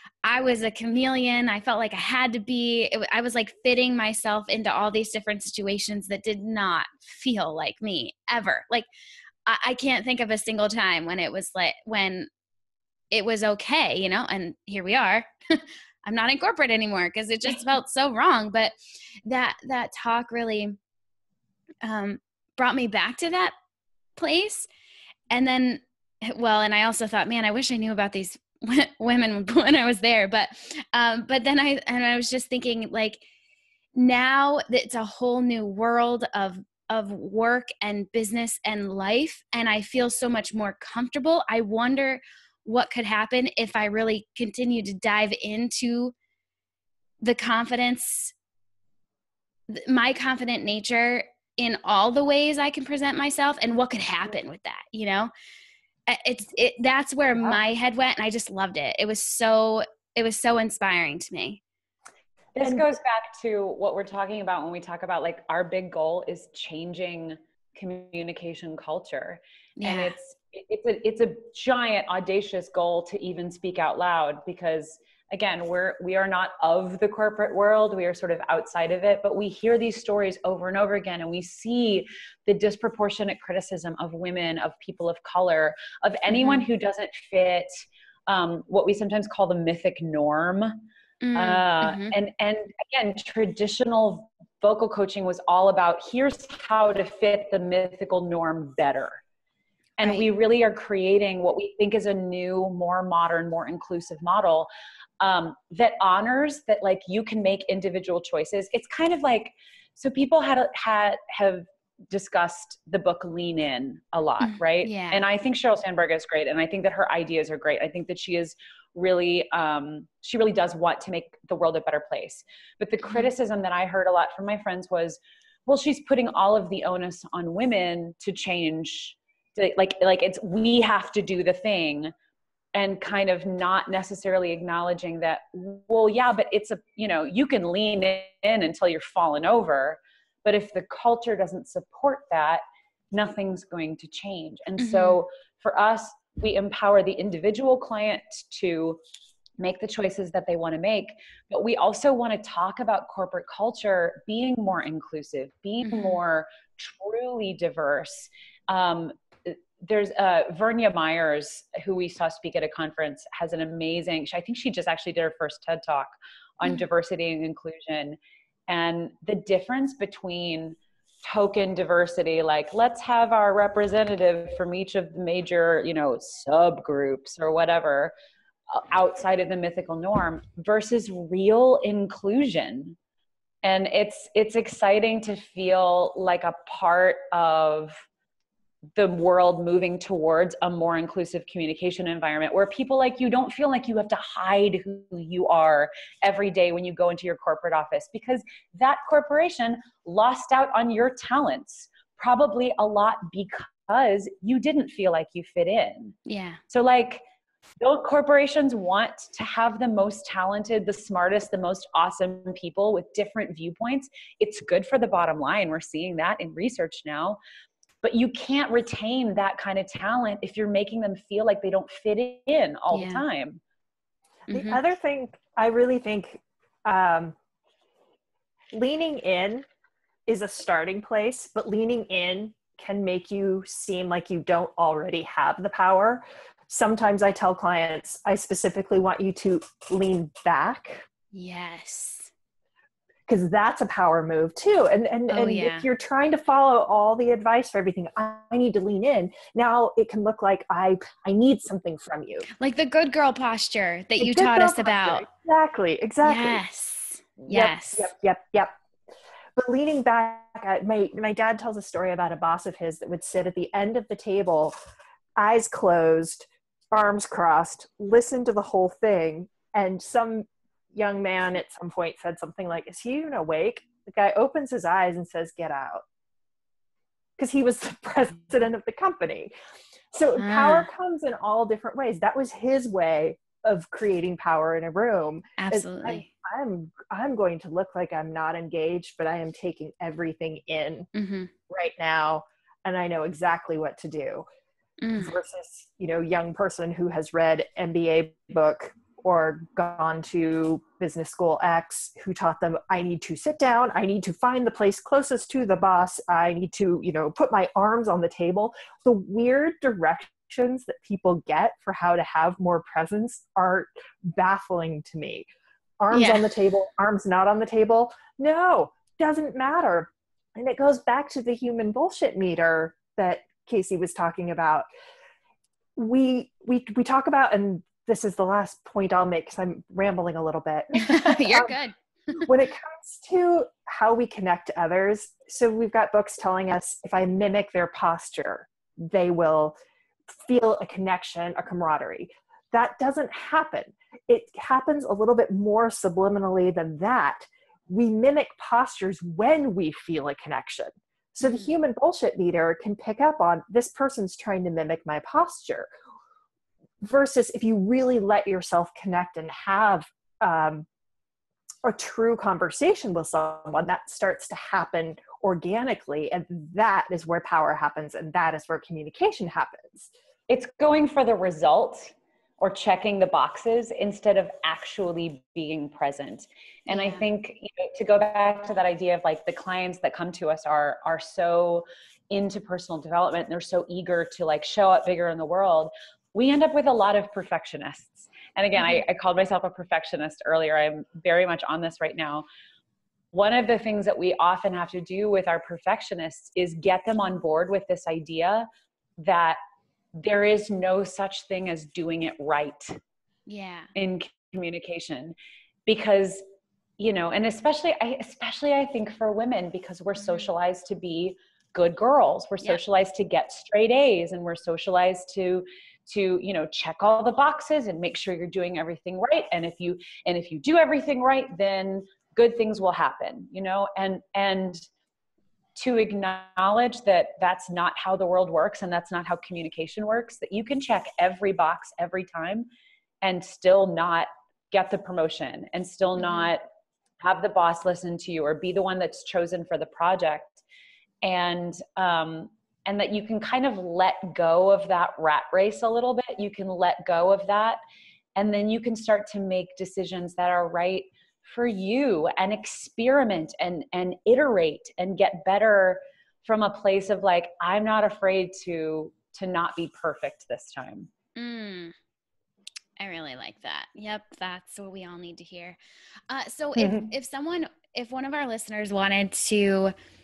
I was a chameleon. I felt like I had to be, it, I was like fitting myself into all these different situations that did not feel like me ever. Like, I, I can't think of a single time when it was like, when it was okay, you know, and here we are. I'm not in corporate anymore because it just felt so wrong. But that, that talk really, um, brought me back to that place. And then, well, and I also thought, man, I wish I knew about these women when I was there. But, um, but then I, and I was just thinking like, now that it's a whole new world of of work and business and life and i feel so much more comfortable i wonder what could happen if i really continue to dive into the confidence my confident nature in all the ways I can present myself and what could happen with that, you know? It's it that's where my head went and I just loved it. It was so it was so inspiring to me. This goes back to what we're talking about when we talk about like our big goal is changing communication culture. Yeah. And it's it's a it's a giant audacious goal to even speak out loud because again we're we are not of the corporate world we are sort of outside of it but we hear these stories over and over again and we see the disproportionate criticism of women of people of color of anyone mm-hmm. who doesn't fit um, what we sometimes call the mythic norm mm, uh, mm-hmm. and and again traditional vocal coaching was all about here's how to fit the mythical norm better and we really are creating what we think is a new more modern more inclusive model um, that honors that like you can make individual choices. It's kind of like so people had had have discussed the book Lean In a lot, mm, right? Yeah. And I think Sheryl Sandberg is great, and I think that her ideas are great. I think that she is really um, she really does want to make the world a better place. But the mm-hmm. criticism that I heard a lot from my friends was, well, she's putting all of the onus on women to change. To, like like it's we have to do the thing and kind of not necessarily acknowledging that well yeah but it's a you know you can lean in until you're falling over but if the culture doesn't support that nothing's going to change and mm-hmm. so for us we empower the individual client to make the choices that they want to make but we also want to talk about corporate culture being more inclusive being mm-hmm. more truly diverse um, there's uh, Vernā Myers, who we saw speak at a conference, has an amazing. I think she just actually did her first TED talk on mm-hmm. diversity and inclusion, and the difference between token diversity, like let's have our representative from each of the major, you know, subgroups or whatever, uh, outside of the mythical norm, versus real inclusion. And it's it's exciting to feel like a part of the world moving towards a more inclusive communication environment where people like you don't feel like you have to hide who you are every day when you go into your corporate office because that corporation lost out on your talents probably a lot because you didn't feel like you fit in. Yeah. So like don't corporations want to have the most talented, the smartest, the most awesome people with different viewpoints? It's good for the bottom line. We're seeing that in research now but you can't retain that kind of talent if you're making them feel like they don't fit in all yeah. the time the mm-hmm. other thing i really think um, leaning in is a starting place but leaning in can make you seem like you don't already have the power sometimes i tell clients i specifically want you to lean back yes because that's a power move too. And and, oh, and yeah. if you're trying to follow all the advice for everything, I, I, need to lean in. Now it can look like I I need something from you. Like the good girl posture that the you taught us posture. about. Exactly. Exactly. Yes. Yes. Yep, yep. Yep. Yep. But leaning back, uh, my my dad tells a story about a boss of his that would sit at the end of the table, eyes closed, arms crossed, listen to the whole thing, and some young man at some point said something like, Is he even awake? The guy opens his eyes and says, Get out. Because he was the president of the company. So ah. power comes in all different ways. That was his way of creating power in a room. Absolutely. I, am I'm, I'm going to look like I'm not engaged, but I am taking everything in mm-hmm. right now, and I know exactly what to do. Mm. Versus, you know, young person who has read MBA book or gone to business school X who taught them I need to sit down, I need to find the place closest to the boss, I need to, you know, put my arms on the table. The weird directions that people get for how to have more presence are baffling to me. Arms yeah. on the table, arms not on the table. No, doesn't matter. And it goes back to the human bullshit meter that Casey was talking about. We we we talk about and this is the last point I'll make because I'm rambling a little bit. You're um, good. when it comes to how we connect to others, so we've got books telling us if I mimic their posture, they will feel a connection, a camaraderie. That doesn't happen. It happens a little bit more subliminally than that. We mimic postures when we feel a connection. So the mm-hmm. human bullshit meter can pick up on this person's trying to mimic my posture versus if you really let yourself connect and have um, a true conversation with someone that starts to happen organically and that is where power happens and that is where communication happens. It's going for the result or checking the boxes instead of actually being present. And i think you know, to go back to that idea of like the clients that come to us are are so into personal development and they're so eager to like show up bigger in the world we end up with a lot of perfectionists. And again, I, mm-hmm. I called myself a perfectionist earlier. I'm very much on this right now. One of the things that we often have to do with our perfectionists is get them on board with this idea that there is no such thing as doing it right. Yeah. In communication because you know and especially i especially i think for women because we're mm-hmm. socialized to be good girls we're socialized to get straight a's and we're socialized to to you know check all the boxes and make sure you're doing everything right. And if you and if you do everything right then good things will happen you know? And and to acknowledge that that's not how the world works and that's not how communication works that you can check every box every time and still not get the promotion and still mm-hmm. not have the boss listen to you or be the one that's chosen for the project. And um, and that you can kind of let go of that rat race a little bit. You can let go of that. And then you can start to make decisions that are right for you and experiment and, and iterate and get better from a place of like, I'm not afraid to to not be perfect this time. Mm. I really like that. Yep, that's what we all need to hear. Uh, so, if mm-hmm. if someone, if one of our listeners wanted to